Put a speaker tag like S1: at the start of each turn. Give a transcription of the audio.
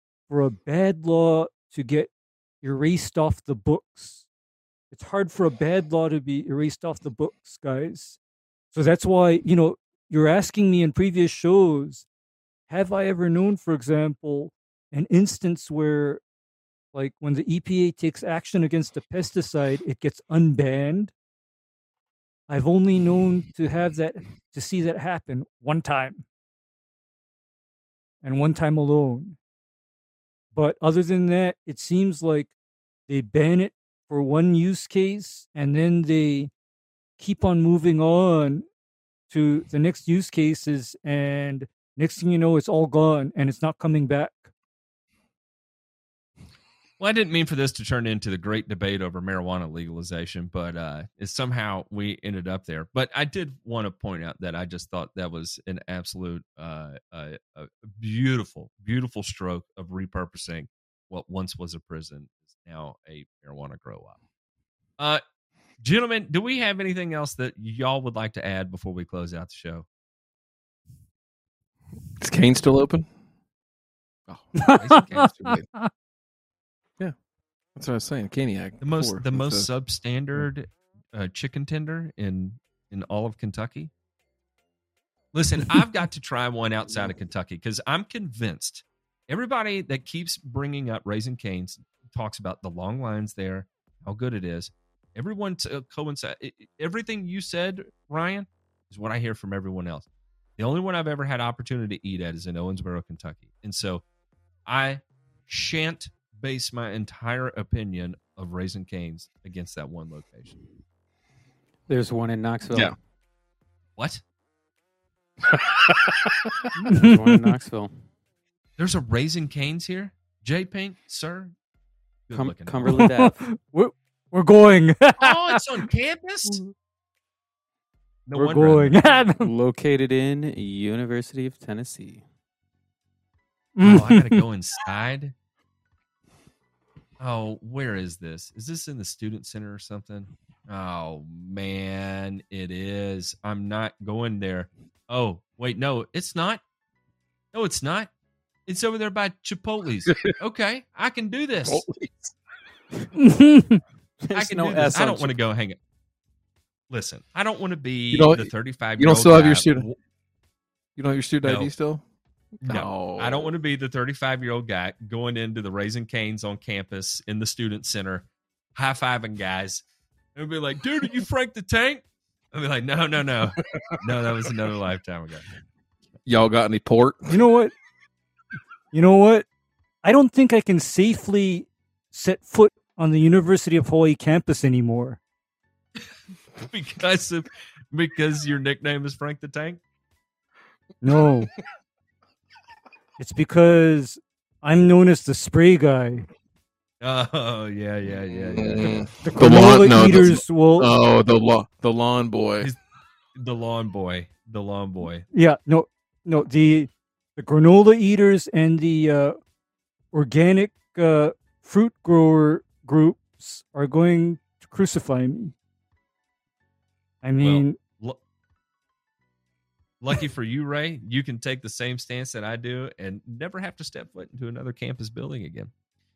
S1: for a bad law to get erased off the books. It's hard for a bad law to be erased off the books, guys. So that's why, you know, you're asking me in previous shows, have I ever known, for example, an instance where, like, when the EPA takes action against a pesticide, it gets unbanned? I've only known to have that, to see that happen one time. And one time alone. But other than that, it seems like they ban it for one use case and then they keep on moving on to the next use cases and next thing you know it's all gone and it's not coming back
S2: Well, I didn't mean for this to turn into the great debate over marijuana legalization, but uh, somehow we ended up there. But I did want to point out that I just thought that was an absolute, uh, uh, a beautiful, beautiful stroke of repurposing what once was a prison is now a marijuana grow up. Uh, gentlemen, do we have anything else that y'all would like to add before we close out the show?
S3: Is Cane's still open? Oh,
S2: Raising Cane's too late.
S3: That's what I was saying. Caniac.
S2: the most the
S3: with
S2: most substandard uh, chicken tender in in all of Kentucky. Listen, I've got to try one outside of Kentucky because I'm convinced everybody that keeps bringing up Raising Cane's talks about the long lines there, how good it is. Everyone t- uh, coincide. Everything you said, Ryan, is what I hear from everyone else. The only one I've ever had opportunity to eat at is in Owensboro, Kentucky, and so I shan't base my entire opinion of Raising Cane's against that one location.
S4: There's one in Knoxville.
S3: Yeah.
S2: What?
S4: There's one in Knoxville.
S2: There's a Raising Cane's here, J Pink, sir. Good
S4: Cum-
S2: looking.
S4: Cumberland Ave.
S1: we're, we're going
S2: Oh, it's on campus. No
S1: we're going
S4: Located in University of Tennessee.
S2: Oh, I gotta go inside. Oh, where is this? Is this in the student center or something? Oh man, it is. I'm not going there. Oh, wait, no, it's not. No, it's not. It's over there by Chipotle's. Okay, I can do this. I can
S4: no
S2: do this. I
S4: on
S2: don't want to go hang it. Listen, I don't want to be
S3: You don't-
S2: the 35
S3: you don't still have your student- You know your student
S2: No.
S3: ID still?
S2: No, I don't want to be the 35 year old guy going into the Raising Cane's on campus in the student center, high fiving guys, and be like, "Dude, are you Frank the Tank?" I'd be like, "No, no, no, no, that was another lifetime ago."
S3: Y'all got any port?
S1: you know what you know what i don't think i can safely set foot on the university of hawaii campus anymore
S2: because of because your nickname is Frank the Tank.
S1: no it's because i'm known as the spray guy
S2: Oh yeah, yeah, yeah, yeah.
S3: Mm.
S1: the
S3: The lawn-
S1: granola
S3: no, the-
S1: eaters will
S3: Oh, the lawn, the lawn boy.
S2: He's- The lawn boy, the lawn boy.
S1: Yeah, no, no. The the granola eaters and the uh, organic uh, fruit grower groups are going to crucify me. I mean,
S2: Lu- Lucky for you, Ray, you can take the same stance that I do and never have to step foot into another campus building again.